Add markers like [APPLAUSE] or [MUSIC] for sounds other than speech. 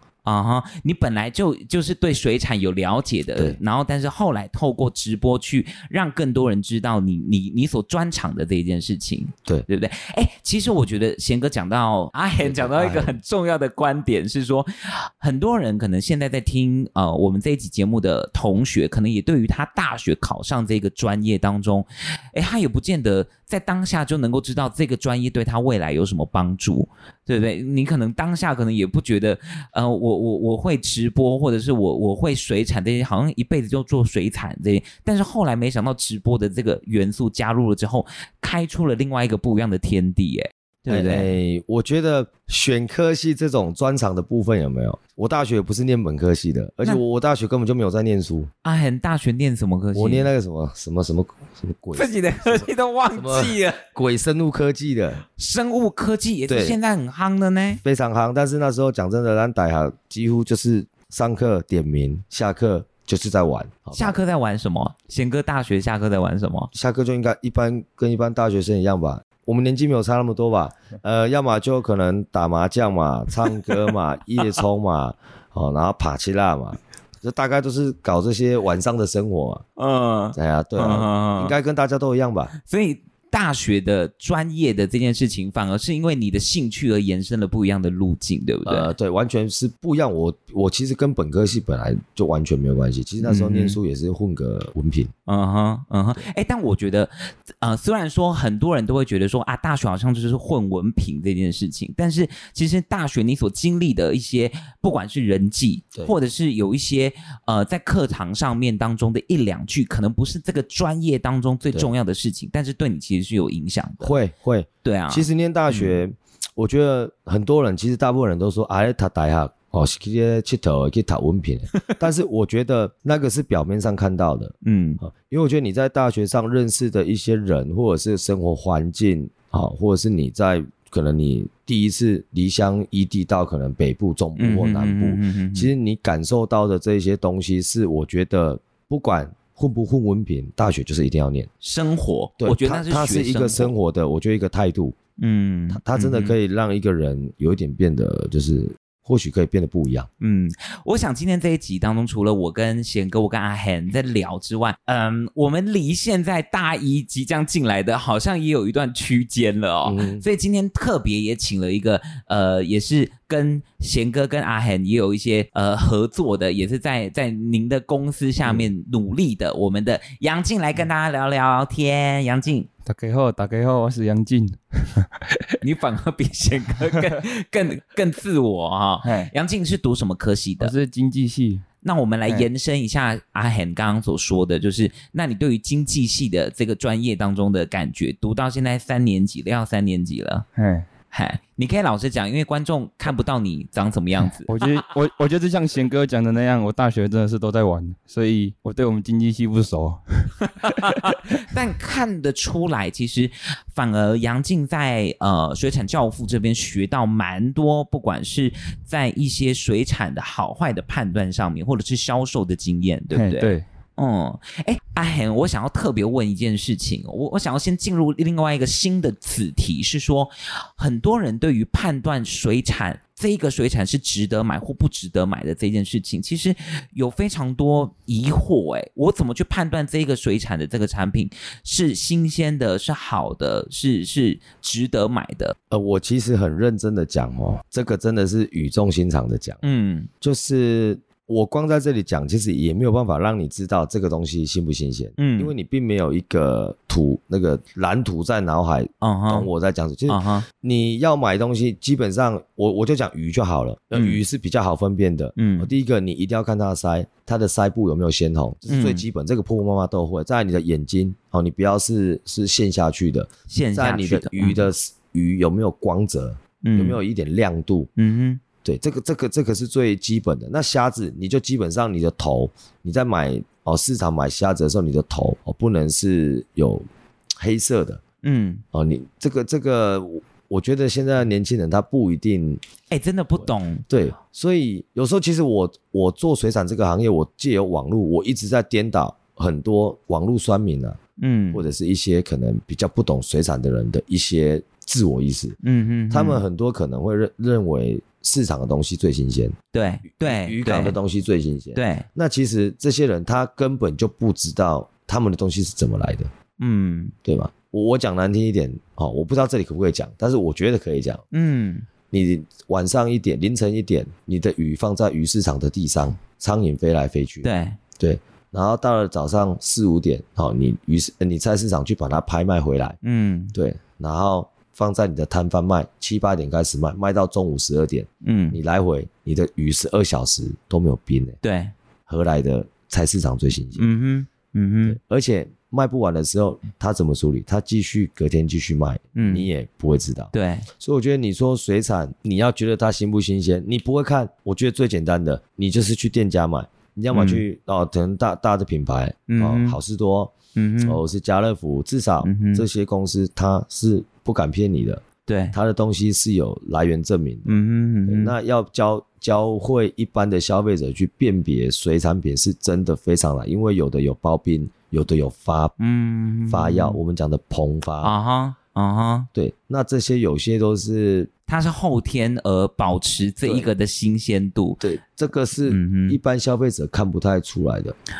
啊哈！你本来就就是对水产有了解的，对，然后但是后来透过直播去让更多人知道你你你所专长的这一件事情，对对不对？哎，其实我觉得贤哥讲到 [LAUGHS] 阿贤讲到一个很重要的观点是说，很多人可能现在在听呃我们这一集节目的同学，可能也对于他大学考上这个专业当中，哎，他也不见得在当下就能够知道这个专业对他未来有什么帮助，对不对？你可能当下可能也不觉得，呃，我。我我我会直播，或者是我我会水产这些，好像一辈子就做水产这些，但是后来没想到直播的这个元素加入了之后，开出了另外一个不一样的天地，哎，对不对？欸，我觉得选科系这种专长的部分有没有？我大学不是念本科系的，而且我我大学根本就没有在念书。阿贤大学念什么科系？我念那个什么什么什么什么鬼？自己的科技都忘记了。[LAUGHS] 鬼生物科技的。生物科技也是现在很夯的呢。非常夯，但是那时候讲真的，咱大学几乎就是上课点名，下课就是在玩。下课在玩什么？贤哥大学下课在玩什么？下课就应该一般跟一般大学生一样吧。我们年纪没有差那么多吧？[LAUGHS] 呃，要么就可能打麻将嘛，[LAUGHS] 唱歌嘛，夜冲嘛，哦，然后爬起辣嘛，就大概都是搞这些晚上的生活嘛。嗯，哎呀，对啊，嗯、应该跟大家都一样吧。所以大学的专业的这件事情，反而是因为你的兴趣而延伸了不一样的路径，对不对？呃，对，完全是不一样。我我其实跟本科系本来就完全没有关系。其实那时候念书也是混个文凭。嗯哼，嗯哼。哎，但我觉得，呃，虽然说很多人都会觉得说啊，大学好像就是混文凭这件事情，但是其实大学你所经历的一些，不管是人际，或者是有一些呃，在课堂上面当中的一两句，可能不是这个专业当中最重要的事情，但是对你其实是有影响的。会会，对啊。其实念大学，嗯、我觉得很多人，其实大部分人都说，哎，他大学哦，去佚佗，去讨文凭。[LAUGHS] 但是我觉得那个是表面上看到的，嗯，因为我觉得你在大学上认识的一些人，或者是生活环境，啊，或者是你在可能你第一次离乡异地到可能北部、中部或南部，嗯嗯嗯嗯、其实你感受到的这些东西，是我觉得不管。混不混文凭，大学就是一定要念生活。对，我觉得它是一个生活的，我觉得一个态度。嗯，它它真的可以让一个人有一点变得就是。或许可以变得不一样。嗯，我想今天这一集当中，除了我跟贤哥、我跟阿贤在聊之外，嗯，我们离现在大一即将进来的，好像也有一段区间了哦。嗯、所以今天特别也请了一个，呃，也是跟贤哥跟阿贤也有一些呃合作的，也是在在您的公司下面努力的，嗯、我们的杨静来跟大家聊聊天。杨静。大家好，大家好，我是杨静。[LAUGHS] 你反而比贤哥更 [LAUGHS] 更更自我哈。杨静是读什么科系的？我是经济系。那我们来延伸一下阿贤刚刚所说的就是，那你对于经济系的这个专业当中的感觉，读到现在三年级了，要三年级了。嗯。嗨，你可以老实讲，因为观众看不到你长什么样子。我觉得，我我觉得就像贤哥讲的那样，我大学真的是都在玩，所以我对我们经济系不熟。[LAUGHS] 但看得出来，其实反而杨静在呃水产教父这边学到蛮多，不管是在一些水产的好坏的判断上面，或者是销售的经验，对不对？对。嗯，哎，阿恒，我想要特别问一件事情，我我想要先进入另外一个新的子题，是说很多人对于判断水产这一个水产是值得买或不值得买的这件事情，其实有非常多疑惑。哎，我怎么去判断这个水产的这个产品是新鲜的、是好的、是是值得买的？呃，我其实很认真的讲哦，这个真的是语重心长的讲，嗯，就是。我光在这里讲，其实也没有办法让你知道这个东西新不新鲜，嗯，因为你并没有一个图那个蓝图在脑海，嗯哼，懂我在讲什么？就是你要买东西，基本上我我就讲鱼就好了，那鱼是比较好分辨的，嗯，第一个你一定要看它的鳃，它的鳃部有没有鲜红，这是最基本，这个婆婆妈妈都会。在你的眼睛，哦，你不要是是陷下去的，陷下。去的，在你的鱼的鱼有没有光泽，有没有一点亮度，嗯哼。对，这个这个这个是最基本的。那虾子，你就基本上你的头，你在买哦市场买虾子的时候，你的头哦不能是有黑色的，嗯哦，你这个这个，我觉得现在的年轻人他不一定，哎、欸，真的不懂。对，所以有时候其实我我做水产这个行业，我借由网络，我一直在颠倒很多网络酸民啊，嗯，或者是一些可能比较不懂水产的人的一些自我意识，嗯嗯，嗯他们很多可能会认认为。市场的东西最新鲜，对对，渔港的东西最新鲜，对。那其实这些人他根本就不知道他们的东西是怎么来的，嗯，对吧？我我讲难听一点，哦，我不知道这里可不可以讲，但是我觉得可以讲，嗯。你晚上一点、凌晨一点，你的鱼放在鱼市场的地上，苍蝇飞来飞去，对对。然后到了早上四五点，好，你鱼市你菜市场去把它拍卖回来，嗯，对，然后。放在你的摊贩卖，七八点开始卖，卖到中午十二点。嗯，你来回你的鱼十二小时都没有冰呢。对，何来的菜市场最新鲜？嗯哼，嗯哼。而且卖不完的时候，他怎么处理？他继续隔天继续卖，嗯，你也不会知道。对，所以我觉得你说水产，你要觉得它新不新鲜，你不会看。我觉得最简单的，你就是去店家买，你要么去哦，可能大大的品牌，哦，好事多，嗯哼，哦是家乐福，至少这些公司它是。不敢骗你的，对，他的东西是有来源证明的。嗯哼嗯哼，那要教教会一般的消费者去辨别水产品是真的非常难，因为有的有包冰，有的有发嗯。发药，我们讲的膨发。啊哈。嗯哼，对，那这些有些都是。它是后天而保持这一个的新鲜度，对，这个是一般消费者看不太出来的。